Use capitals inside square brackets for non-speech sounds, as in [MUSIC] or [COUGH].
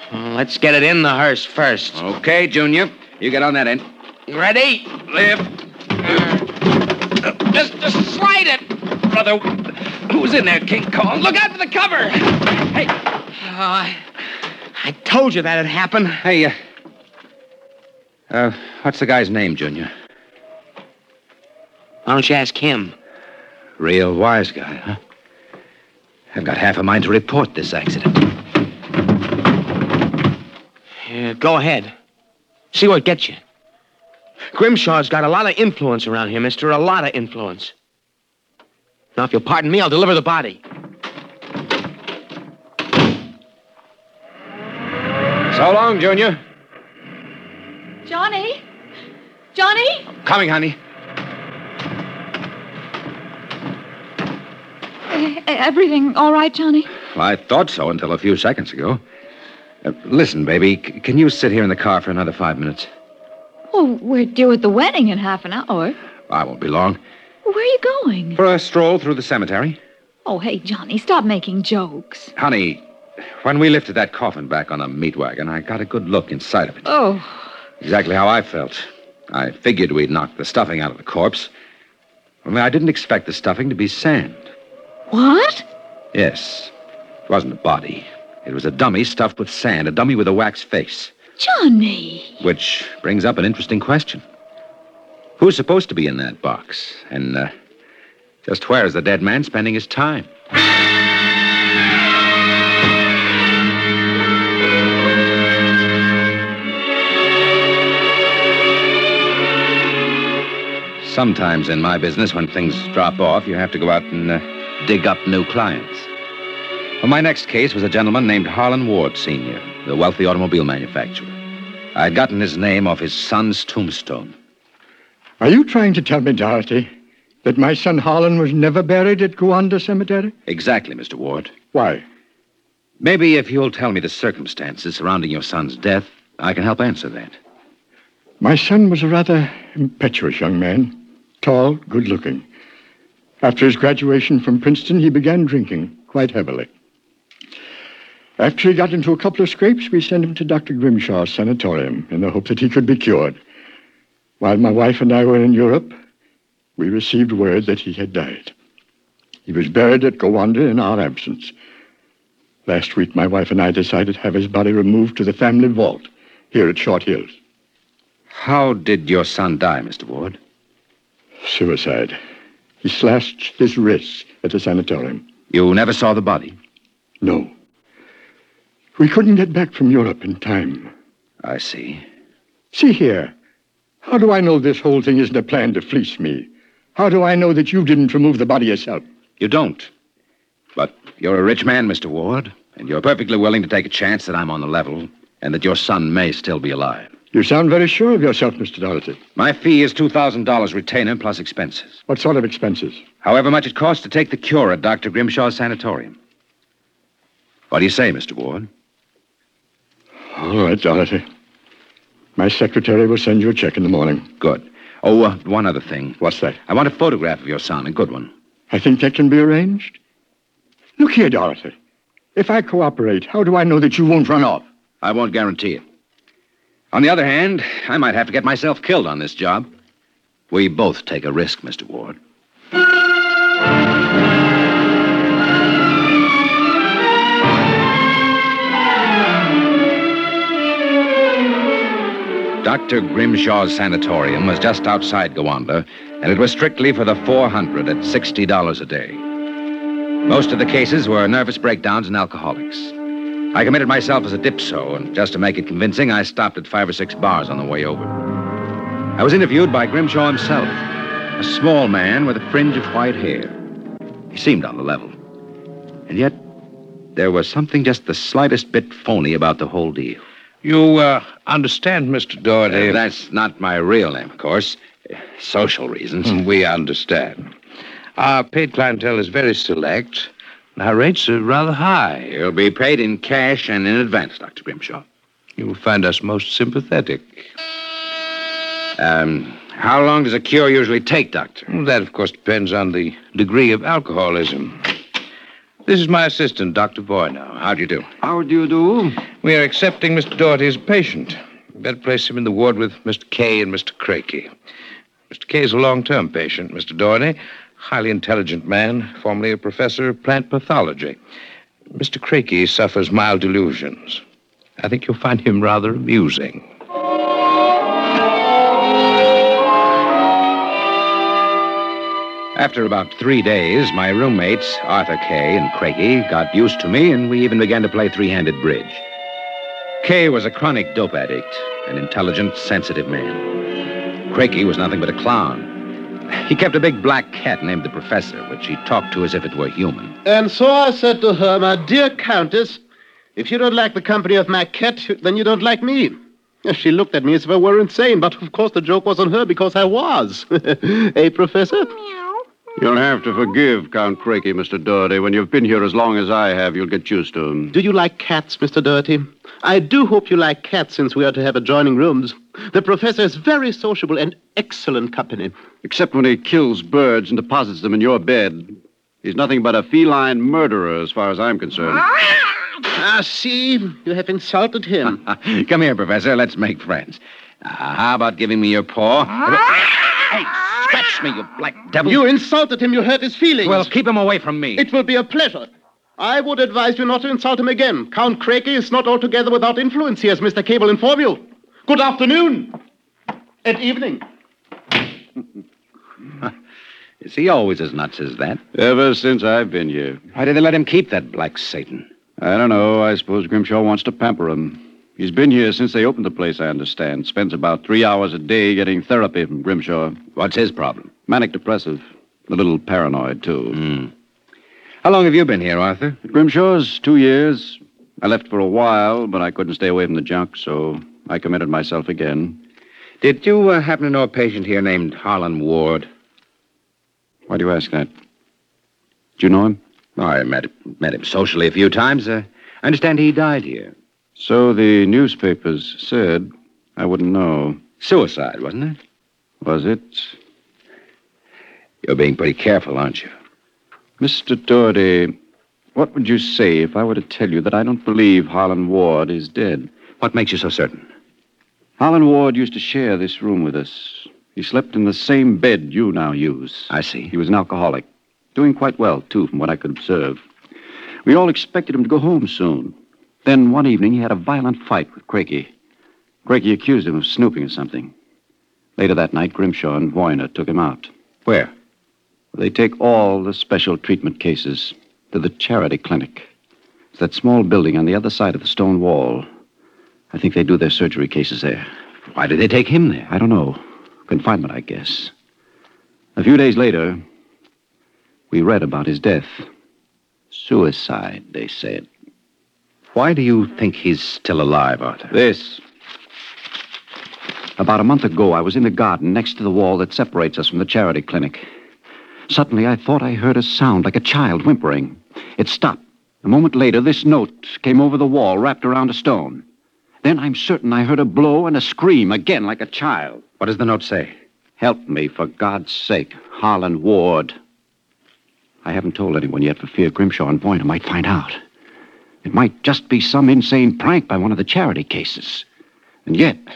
Well, let's get it in the hearse first. Okay, Junior. You get on that end. Ready? Lift. Uh, just, just slide it brother. Who's in there, King Kong? Look out for the cover. Hey. Oh, I, I told you that'd happen. Hey, uh, uh, what's the guy's name, Junior? Why don't you ask him? Real wise guy, huh? I've got half a mind to report this accident. Yeah, go ahead. See what gets you. Grimshaw's got a lot of influence around here, mister. A lot of influence. Now, if you'll pardon me, I'll deliver the body. So long, Junior. Johnny? Johnny? Coming, honey. Everything all right, Johnny? Well, I thought so until a few seconds ago. Uh, listen, baby, c- can you sit here in the car for another five minutes? Oh, we're due at the wedding in half an hour. I won't be long. Where are you going? For a stroll through the cemetery. Oh, hey, Johnny, stop making jokes. Honey, when we lifted that coffin back on a meat wagon, I got a good look inside of it. Oh, Exactly how I felt. I figured we'd knocked the stuffing out of the corpse. Only I didn't expect the stuffing to be sand. what? Yes. It wasn't a body. It was a dummy stuffed with sand, a dummy with a wax face. Johnny. Which brings up an interesting question. Who's supposed to be in that box? And uh, just where is the dead man spending his time? Sometimes in my business, when things drop off, you have to go out and uh, dig up new clients. Well, my next case was a gentleman named Harlan Ward, Sr., the wealthy automobile manufacturer. I had gotten his name off his son's tombstone. Are you trying to tell me, Doherty, that my son Harlan was never buried at Gowanda Cemetery? Exactly, Mr. Ward. Why? Maybe if you'll tell me the circumstances surrounding your son's death, I can help answer that. My son was a rather impetuous young man, tall, good looking. After his graduation from Princeton, he began drinking quite heavily. After he got into a couple of scrapes, we sent him to Dr. Grimshaw's sanatorium in the hope that he could be cured. While my wife and I were in Europe, we received word that he had died. He was buried at Gowanda in our absence. Last week, my wife and I decided to have his body removed to the family vault here at Short Hills. How did your son die, Mr. Ward? Suicide. He slashed his wrists at the sanatorium. You never saw the body? No. We couldn't get back from Europe in time. I see. See here. How do I know this whole thing isn't a plan to fleece me? How do I know that you didn't remove the body yourself? You don't. But you're a rich man, Mr. Ward, and you're perfectly willing to take a chance that I'm on the level and that your son may still be alive. You sound very sure of yourself, Mr. Doherty. My fee is $2,000 retainer plus expenses. What sort of expenses? However much it costs to take the cure at Dr. Grimshaw's sanatorium. What do you say, Mr. Ward? All right, Doherty. My secretary will send you a check in the morning. Good. Oh, uh, one other thing. What's that? I want a photograph of your son, a good one. I think that can be arranged. Look here, Doherty. If I cooperate, how do I know that you won't run off? I won't guarantee it. On the other hand, I might have to get myself killed on this job. We both take a risk, Mr. Ward. Dr. Grimshaw's sanatorium was just outside Gowanda, and it was strictly for the 400 at $60 a day. Most of the cases were nervous breakdowns and alcoholics. I committed myself as a dipso, and just to make it convincing, I stopped at five or six bars on the way over. I was interviewed by Grimshaw himself, a small man with a fringe of white hair. He seemed on the level. And yet, there was something just the slightest bit phony about the whole deal. You uh, understand, Mr. Doherty? Uh, that's not my real name, of course. Social reasons. Hmm, We understand. Our paid clientele is very select. and Our rates are rather high. You'll be paid in cash and in advance, Dr. Grimshaw. You will find us most sympathetic. Um, how long does a cure usually take, Doctor? Well, That, of course, depends on the degree of alcoholism. This is my assistant, Dr. Boynow. How do you do? How do you do? We are accepting Mr. Doherty as a patient. Better place him in the ward with Mr. Kay and Mr. Crakey. Mr. Kay is a long-term patient, Mr. Doherty. Highly intelligent man, formerly a professor of plant pathology. Mr. Crakey suffers mild delusions. I think you'll find him rather amusing. After about three days, my roommates, Arthur Kay and Craigie, got used to me, and we even began to play three handed bridge. Kay was a chronic dope addict, an intelligent, sensitive man. Craigie was nothing but a clown. He kept a big black cat named the Professor, which he talked to as if it were human. And so I said to her, My dear Countess, if you don't like the company of my cat, then you don't like me. She looked at me as if I were insane, but of course the joke was on her because I was. [LAUGHS] eh, Professor? You'll have to forgive Count Craigie, Mr. Doherty. When you've been here as long as I have, you'll get used to him. Do you like cats, Mr. Doherty? I do hope you like cats since we are to have adjoining rooms. The professor is very sociable and excellent company. Except when he kills birds and deposits them in your bed. He's nothing but a feline murderer, as far as I'm concerned. Ah, see, you have insulted him. [LAUGHS] Come here, Professor. Let's make friends. Uh, how about giving me your paw? hey, scratch me, you black devil. You insulted him. You hurt his feelings. Well, keep him away from me. It will be a pleasure. I would advise you not to insult him again. Count Craigie is not altogether without influence here, as Mr. Cable inform you. Good afternoon. And evening. [LAUGHS] Is he always as nuts as that? Ever since I've been here. Why did they let him keep that black Satan? I don't know. I suppose Grimshaw wants to pamper him. He's been here since they opened the place, I understand. Spends about three hours a day getting therapy from Grimshaw. What's his problem? Manic depressive. A little paranoid, too. Mm. How long have you been here, Arthur? At Grimshaw's two years. I left for a while, but I couldn't stay away from the junk, so I committed myself again. Did you uh, happen to know a patient here named Harlan Ward? Why do you ask that? Do you know him? Oh, I met, met him socially a few times. Uh, I understand he died here. So the newspapers said. I wouldn't know. Suicide, wasn't it? Was it? You're being pretty careful, aren't you? Mr. Doherty, what would you say if I were to tell you that I don't believe Harlan Ward is dead? What makes you so certain? Harlan Ward used to share this room with us. He slept in the same bed you now use. I see. He was an alcoholic. Doing quite well, too, from what I could observe. We all expected him to go home soon. Then one evening he had a violent fight with Craigie. Craigie accused him of snooping or something. Later that night, Grimshaw and Voyner took him out. Where? They take all the special treatment cases to the charity clinic. It's that small building on the other side of the stone wall. I think they do their surgery cases there. Why did they take him there? I don't know. Confinement, I guess. A few days later, we read about his death. Suicide, they said. Why do you think he's still alive, Arthur? This. About a month ago, I was in the garden next to the wall that separates us from the charity clinic. Suddenly, I thought I heard a sound like a child whimpering. It stopped. A moment later, this note came over the wall, wrapped around a stone. Then I'm certain I heard a blow and a scream again like a child. What does the note say? Help me, for God's sake. Harlan Ward. I haven't told anyone yet for fear Grimshaw and Voyner might find out. It might just be some insane prank by one of the charity cases. And yet.